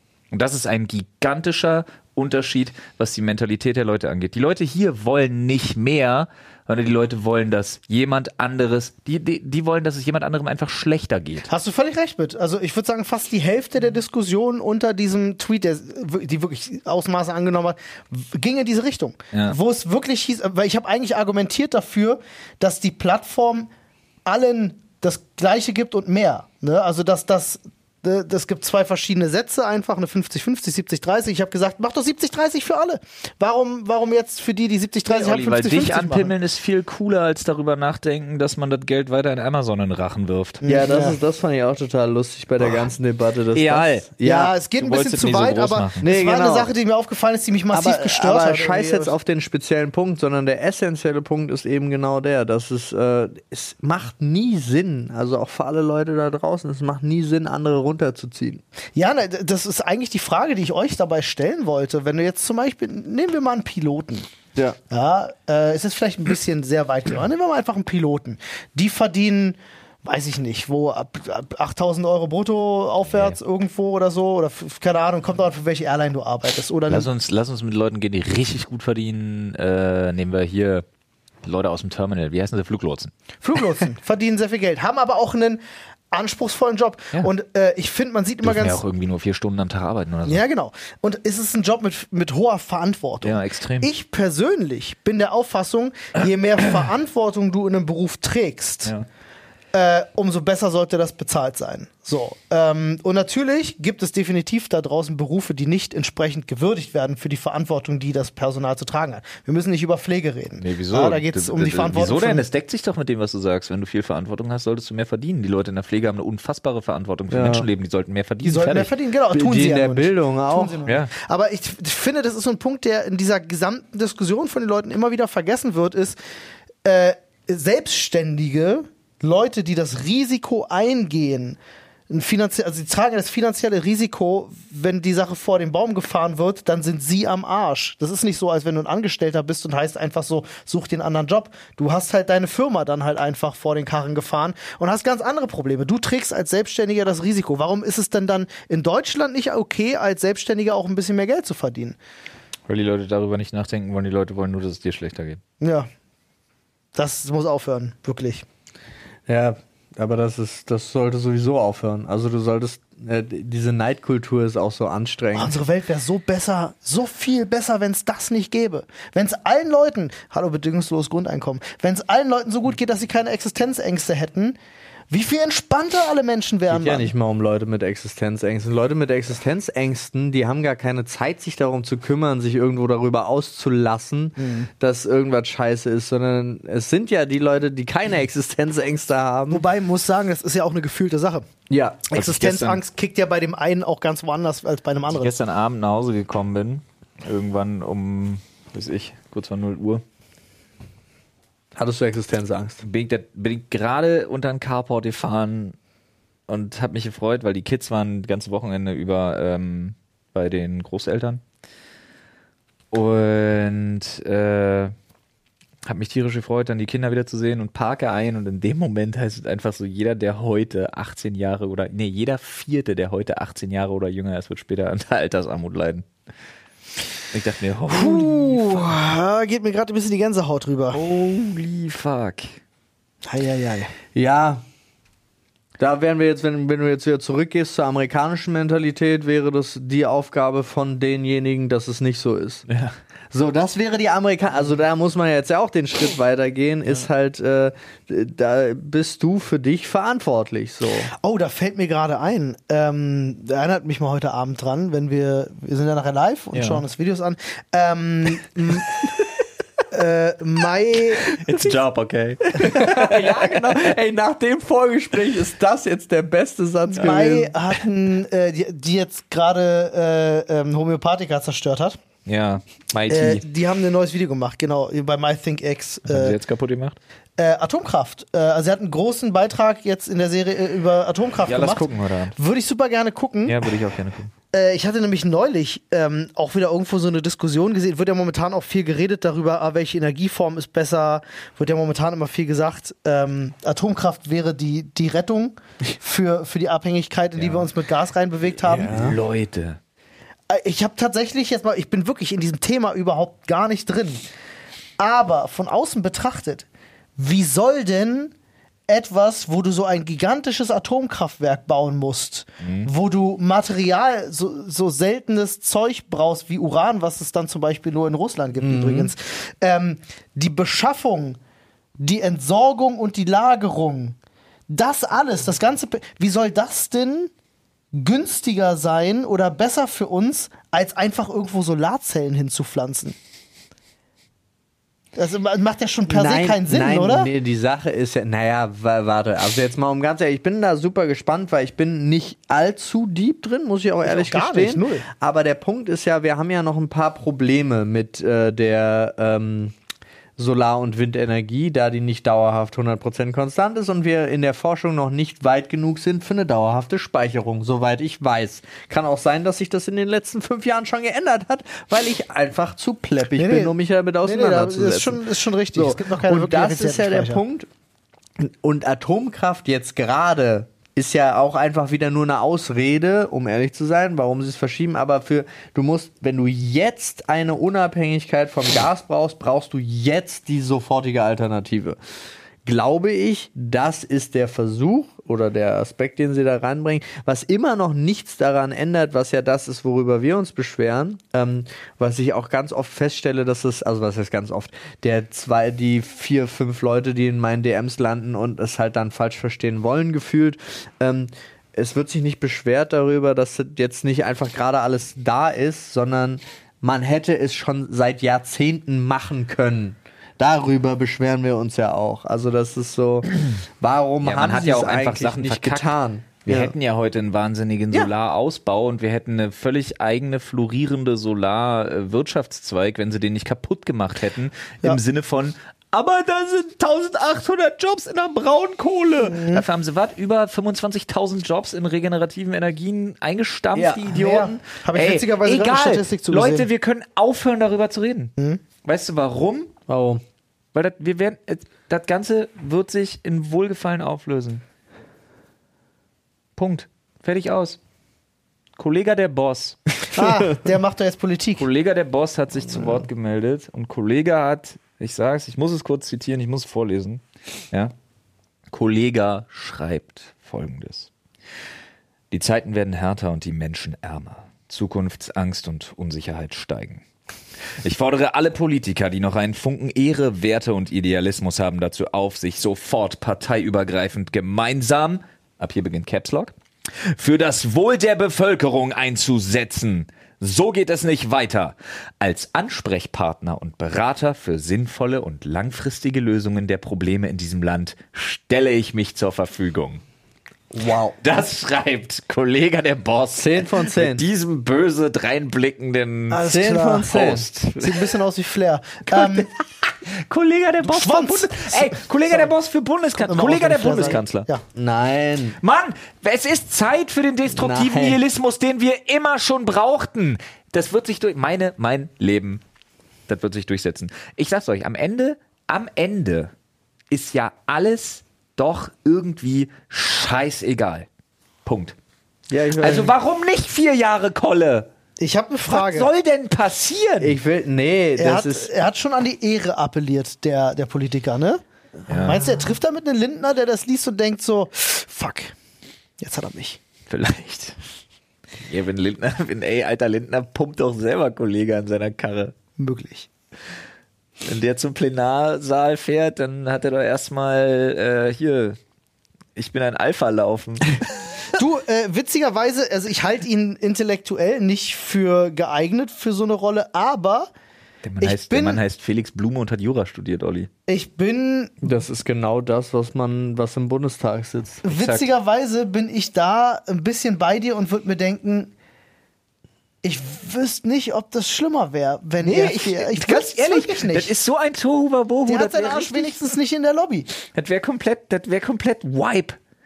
Und das ist ein gigantischer Unterschied, was die Mentalität der Leute angeht. Die Leute hier wollen nicht mehr, sondern die Leute wollen, dass jemand anderes, die, die, die wollen, dass es jemand anderem einfach schlechter geht. Hast du völlig recht mit. Also ich würde sagen, fast die Hälfte der Diskussion unter diesem Tweet, der, die wirklich Ausmaße angenommen hat, w- ging in diese Richtung. Ja. Wo es wirklich hieß, weil ich habe eigentlich argumentiert dafür, dass die Plattform allen das Gleiche gibt und mehr. Ne? Also, dass das. äh, Das gibt zwei verschiedene Sätze, einfach eine 50-50, 70-30. Ich habe gesagt, mach doch 70-30 für alle. Warum, warum jetzt für die, die 70-30 haben, 50-50 Olli, weil dich machen? anpimmeln ist viel cooler, als darüber nachdenken, dass man das Geld weiter in Amazon in den Rachen wirft. Ja, das, Ja. Ist, das fand ich auch total lustig bei der ganzen Debatte. Dass Egal. Das, Ja, es geht ein wolltest bisschen es zu nie so weit, groß aber machen. es Nee, war eine genau. Sache, die mir aufgefallen ist, die mich massiv aber, gestört aber hat. scheiß irgendwie. jetzt auf den speziellen Punkt, sondern der essentielle Punkt ist eben genau der, dass es, äh, es macht nie Sinn, also auch für alle Leute da draußen, es macht nie Sinn, andere runterzuziehen. Ja, ne, d- das ist eigentlich die Frage, die ich euch dabei stellen wollte. Wenn du jetzt zum Beispiel, nehmen wir mal einen Piloten. Ja. Ja, äh, es ist vielleicht ein bisschen sehr weit gegangen. Nehmen wir mal einfach einen Piloten. Die verdienen, weiß ich nicht, wo ab, ab 8000 Euro brutto aufwärts irgendwo oder so. Oder f- keine Ahnung, kommt auch an, für welche Airline du arbeitest. Oder Lass uns, lass uns mit Leuten gehen, die richtig gut verdienen. Äh, nehmen wir hier Leute aus dem Terminal. Wie heißen sie? Fluglotsen. Fluglotsen verdienen sehr viel Geld, haben aber auch einen anspruchsvollen Job. Ja. Und äh, ich finde, man sieht immer Dürfen ganz. ja auch irgendwie nur vier Stunden am Tag arbeiten oder so. Ja, genau. Und es ist ein Job mit, mit hoher Verantwortung. Ja, extrem. Ich persönlich bin der Auffassung, je mehr Verantwortung du in einem Beruf trägst, äh, umso besser sollte das bezahlt sein. So. Ähm, und natürlich gibt es definitiv da draußen Berufe, die nicht entsprechend gewürdigt werden für die Verantwortung, die das Personal zu tragen hat. Wir müssen nicht über Pflege reden. Nee, wieso? Ja, da geht es D- um die d- Verantwortung. Wieso denn? von- Das deckt sich doch mit dem, was du sagst. Wenn du viel Verantwortung hast, solltest du mehr verdienen. Die Leute in der Pflege haben eine unfassbare Verantwortung für Ja. Menschenleben. Die sollten mehr verdienen. Die sollten mehr Fertig. verdienen, genau. Tun die sie in ja der nur nicht. Bildung auch. sie noch. Ja. Aber ich, ich finde, das ist so ein Punkt, der in dieser gesamten Diskussion von den Leuten immer wieder vergessen wird, ist äh, Selbstständige, Leute, die das Risiko eingehen, ein finanzie- also sie tragen das finanzielle Risiko, wenn die Sache vor den Baum gefahren wird, dann sind sie am Arsch. Das ist nicht so, als wenn du ein Angestellter bist und heißt einfach so, such den anderen Job. Du hast halt deine Firma dann halt einfach vor den Karren gefahren und hast ganz andere Probleme. Du trägst als Selbstständiger das Risiko. Warum ist es denn dann in Deutschland nicht okay, als Selbstständiger auch ein bisschen mehr Geld zu verdienen? Weil die Leute darüber nicht nachdenken wollen. Die Leute wollen nur, dass es dir schlechter geht. Ja. Das muss aufhören, wirklich. Ja, aber das ist, das sollte sowieso aufhören. Also du solltest, äh, d- diese Neidkultur ist auch so Oh, anstrengend. unsere Welt wäre so besser, so viel besser, wenn es das nicht gäbe. Wenn es allen Leuten, hallo bedingungsloses Grundeinkommen, wenn es allen Leuten so gut geht, dass sie keine Existenzängste hätten, wie viel entspannter alle Menschen wären. Geht ja Mann. nicht mal um Leute mit Existenzängsten. Leute mit Existenzängsten, die haben gar keine Zeit, sich darum zu kümmern, sich irgendwo darüber auszulassen, dass irgendwas scheiße ist, sondern es sind ja die Leute, die keine Existenzängste haben. Wobei, muss sagen, das ist ja auch eine gefühlte Sache. Ja. Existenzangst kickt ja bei dem einen auch ganz woanders als bei einem Als ich anderen. gestern Abend nach Hause gekommen bin, irgendwann um, weiß ich, kurz vor 0 Uhr, Hattest du Existenzangst? bin ich, da, bin ich gerade unter den Carport gefahren und habe mich gefreut, weil die Kids waren das ganze Wochenende über ähm, bei den Großeltern. Und äh, habe mich tierisch gefreut, dann die Kinder wieder zu sehen und parke ein. Und in dem Moment heißt es einfach so, jeder, der heute 18 Jahre oder, nee, jeder Vierte, der heute 18 Jahre oder jünger ist, wird später an der Altersarmut leiden. Ich dachte mir, holy, Uh, geht mir gerade ein bisschen die Gänsehaut rüber. holy fuck. Eieiei. Ja. Da wären wir jetzt, wenn, wenn du jetzt wieder zurückgehst zur amerikanischen Mentalität, wäre das die Aufgabe von denjenigen, dass es nicht so ist. Ja. So, das wäre die Amerika. Also da muss man jetzt ja auch den Schritt weitergehen. Ist halt, äh, da bist du für dich verantwortlich. So. Oh, da fällt mir gerade ein. Ähm, da erinnert mich mal heute Abend dran, wenn wir, wir sind ja nachher live und Ja. schauen uns Videos an. Ähm, m- äh, Mai, It's a job, okay? ja, genau. Ey, nach dem Vorgespräch ist das jetzt der beste Satz Mai hatten, äh, die, die jetzt gerade äh, ähm, Homöopathika zerstört hat, Ja, Mighty. äh, die haben ein neues Video gemacht, genau, bei MyThinkX. Haben sie Äh, jetzt kaputt gemacht? äh, Atomkraft. Äh, also sie hat einen großen Beitrag jetzt in der Serie äh, über Atomkraft Ja, lass gemacht. gucken heute Abend. Würde ich super gerne Hm? gucken. Ja, würde ich auch gerne gucken. Äh, ich hatte nämlich neulich ähm, auch wieder irgendwo so eine Diskussion gesehen. Wird ja momentan auch viel geredet darüber, ah, welche Energieform ist besser. Wird ja momentan immer viel gesagt. Ähm, Atomkraft wäre die, die Rettung für, für die Abhängigkeit, in die wir uns mit Gas reinbewegt haben. Leute. Äh, Ich habe tatsächlich jetzt mal, ich bin wirklich in diesem Thema überhaupt gar nicht drin. Aber von außen betrachtet, wie soll denn etwas, wo du so ein gigantisches Atomkraftwerk bauen musst, Mhm. wo du Material, so, so seltenes Zeug brauchst wie Uran, was es dann zum Beispiel nur in Russland gibt Mhm. übrigens, ähm, die Beschaffung, die Entsorgung und die Lagerung, Das alles, das ganze, P- wie soll das denn günstiger sein oder besser für uns, als einfach irgendwo Solarzellen hinzupflanzen? Das macht ja schon per se keinen Sinn, nein, oder? Nee, die Sache ist ja, naja, wa- warte, also jetzt mal um ganz ehrlich, ich bin da super gespannt, weil ich bin nicht allzu deep drin, muss ich auch ehrlich gar gestehen. nicht, null. Aber der Punkt ist ja, wir haben ja noch ein paar Probleme mit äh, der ähm, Solar- und Windenergie, da die nicht dauerhaft 100% konstant ist und wir in der Forschung noch nicht weit genug sind für eine dauerhafte Speicherung, soweit ich weiß. Kann auch sein, dass sich das in den letzten fünf Jahren schon geändert hat, weil ich einfach zu pleppig Nee, nee. bin, um mich Nee, nee, damit da- auseinanderzusetzen. ist schon, ist schon richtig. So. Es gibt noch keine und wirklich das ist ja effizienten der Speicher. Punkt. Und Atomkraft jetzt gerade ist ja auch einfach wieder nur eine Ausrede, um ehrlich zu sein, warum sie es verschieben. Aber für du musst, wenn du jetzt eine Unabhängigkeit vom Gas brauchst, brauchst du jetzt die sofortige Alternative. Glaube ich, das ist der Versuch oder der Aspekt, den sie da reinbringen, was immer noch nichts daran ändert, was ja das ist, worüber wir uns beschweren, ähm, was ich auch ganz oft feststelle, dass es, also was heißt ganz oft, der zwei, die vier, fünf Leute, die in meinen DMs landen und es halt dann falsch verstehen wollen, gefühlt, ähm, es wird sich nicht beschwert darüber, dass das jetzt nicht einfach gerade alles da ist, sondern man hätte es schon seit Jahrzehnten machen können. Darüber beschweren wir uns ja auch. Also das ist so, warum Ja, man haben hat sie ja es auch einfach eigentlich Sachen nicht verkackt. getan? Wir ja. hätten ja heute einen wahnsinnigen Ja. Solarausbau und wir hätten eine völlig eigene florierende Solarwirtschaftszweig, wenn sie den nicht kaputt gemacht hätten. Im Sinne von, aber da sind 1800 Jobs in der Braunkohle. Mhm. Dafür haben sie was? Über 25.000 Jobs in regenerativen Energien eingestampft, Ja. die Idioten. Ja. Hab ich witzigerweise gerade egal. eine Statistik zu Leute, gesehen. wir können aufhören, darüber zu reden. Mhm. Weißt du warum? Warum? Weil das, wir werden, äh, das Ganze wird sich in Wohlgefallen auflösen. Punkt. Fertig aus. Kollege der Boss. Ah, der macht doch jetzt Politik. Kollege der Boss hat sich zu Wort gemeldet und Kollege hat, ich sag's, ich muss es kurz zitieren, ich muss es vorlesen. Ja. Kollege schreibt folgendes. Die Zeiten werden härter und die Menschen ärmer. Zukunftsangst und Unsicherheit steigen. Ich fordere alle Politiker, die noch einen Funken Ehre, Werte und Idealismus haben, dazu auf, sich sofort parteiübergreifend gemeinsam, ab hier beginnt Caps Lock, für das Wohl der Bevölkerung einzusetzen. So geht es nicht weiter. Als Ansprechpartner und Berater für sinnvolle und langfristige Lösungen der Probleme in diesem Land stelle ich mich zur Verfügung. Wow. Das schreibt Kollege der Boss. 10 von 10. Mit diesem böse dreinblickenden Alles Zehn klar. von zehn. Post. Sieht ein bisschen aus wie Flair. Ähm, Kollege der Boss Schwanz. für Bundes Ey, Kollege der Boss für Bundeskanzler. immer Kollege auf den der Flair Bundeskanzler. sagen. Ja. Nein. Mann, es ist Zeit für den destruktiven Nein. Nihilismus, den wir immer schon brauchten. Das wird sich durch meine mein Leben, das wird sich durchsetzen. Ich sag's euch, am Ende, am Ende ist ja alles doch irgendwie scheißegal. Punkt. Ja, ich will, Also warum nicht vier Jahre Kolle? Ich habe eine Was Frage. soll denn passieren? ich will, nee, er, das hat, ist, er hat schon an die Ehre appelliert, der, der Politiker, ne? Meinst du, er trifft damit einen Lindner, der das liest und denkt so, fuck, jetzt hat er mich. Vielleicht. Kevin Lindner, wenn, ey, alter Lindner pumpt doch selber Kollege an seiner Karre. Möglich. Wenn der zum Plenarsaal fährt, dann hat er doch erstmal äh, hier, ich bin ein Alpha laufen. Du, äh, witzigerweise, also ich halte ihn intellektuell nicht für geeignet für so eine Rolle, aber Der Mann, Ich heißt, der bin- Mann heißt Felix Blume und hat Jura studiert, Olli. ich bin das ist genau das, was man, was im Bundestag sitzt. Witzigerweise bin ich da ein bisschen bei dir und würde mir denken, ich wüsste nicht, ob das schlimmer wäre, wenn er hier- wüsste's wirklich nicht. das ist so ein Tohuwabohu. der das hat seinen wär Arsch richtig- wenigstens nicht in der Lobby. Das wäre komplett, das wäre komplett Wipe.